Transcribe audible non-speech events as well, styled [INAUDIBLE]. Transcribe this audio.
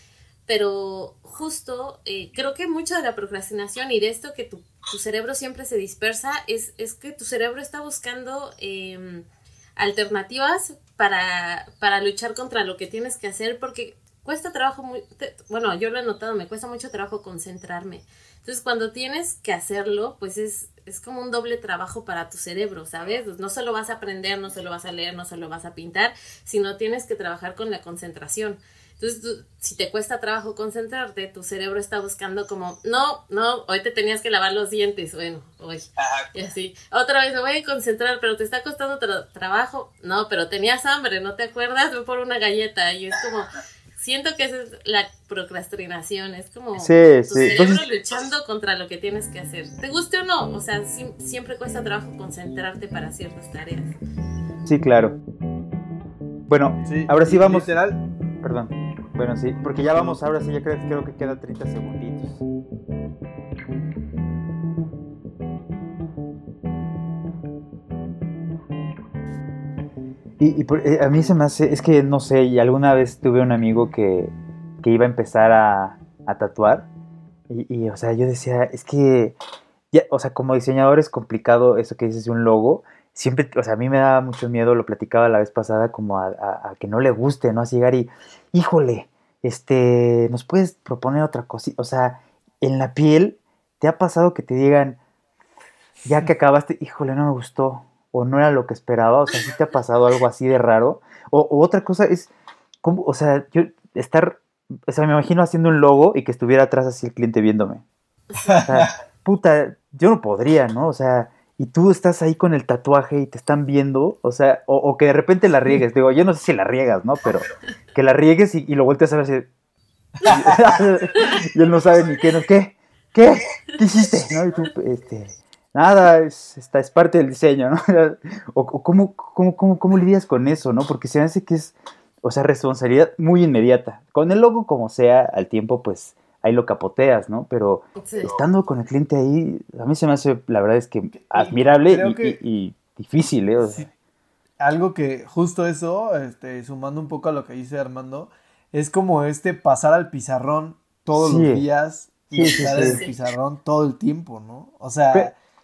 pero justo eh, creo que mucho de la procrastinación y de esto que tu, cerebro siempre se dispersa es, es, que tu cerebro está buscando em, alternativas para, para luchar contra lo que tienes que hacer porque cuesta trabajo muy, bueno, yo lo he notado, me cuesta mucho trabajo concentrarme. Entonces, cuando tienes que hacerlo, pues es, es como un doble trabajo para tu cerebro, ¿sabes? No solo vas a aprender, no solo vas a leer, no solo vas a pintar, sino tienes que trabajar con la concentración. Entonces, si te cuesta trabajo concentrarte, tu cerebro está buscando como, no, no, hoy te tenías que lavar los dientes, bueno, hoy. Y así, otra vez me voy a concentrar, pero te está costando trabajo. No, pero tenías hambre, ¿no te acuerdas? Voy por una galleta y es como, siento que esa es la procrastinación, es como Sí, tu sí. cerebro Entonces- luchando contra lo que tienes que hacer. ¿Te guste o no? O sea, sim- siempre cuesta trabajo concentrarte para ciertas tareas. Sí, claro. Bueno, Sí, ahora sí vamos. Literal, Perdón. Bueno, sí, porque ya vamos, ahora sí, ya creo, creo que queda 30 segunditos. Y, y por- eh, a mí se me hace, es que no sé, y alguna vez tuve un amigo que, que iba a empezar a, a tatuar y, y, o sea, yo decía, es que, ya, o sea, como diseñador es complicado eso que dices de un logo, siempre, o sea, a mí me da mucho miedo, lo platicaba la vez pasada, como a, que no le guste, ¿no? Así llegar y, híjole, este, ¿nos puedes proponer otra cosita? O sea, en la piel, ¿te ha pasado que te digan, ya que acabaste, híjole, no me gustó, o no era lo que esperaba? O sea, ¿sí te ha pasado algo así de raro? O, o otra cosa es, ¿cómo? O sea, yo estar, o sea, me imagino haciendo un logo y que estuviera atrás así el cliente viéndome. O sea, puta, yo no podría, ¿no? O sea, y tú estás ahí con el tatuaje y te están viendo, o sea, o, que de repente la riegues. Digo, yo no sé si la riegas, ¿no? Pero que la riegues y, lo volteas a ver así. [LAUGHS] y él no sabe ni qué, ¿no? ¿Qué? ¿Qué? ¿Qué hiciste? ¿No? Este, nada, es, esta es parte del diseño, ¿no? [LAUGHS] O, o cómo, cómo, cómo, cómo lidias con eso, ¿no? Porque se me hace que es, o sea, responsabilidad muy inmediata. Con el logo como sea, al tiempo, pues, ahí lo capoteas, ¿no? Pero Sí. estando con el cliente ahí, a mí se me hace, la verdad es que admirable y, que- y- y difícil, ¿eh? O sea, Sí. algo que justo eso, este, sumando un poco a lo que dice Armando, es como este pasar al pizarrón todos Sí. los días y estar sí. en el pizarrón todo el tiempo, ¿no? O sea, Pe-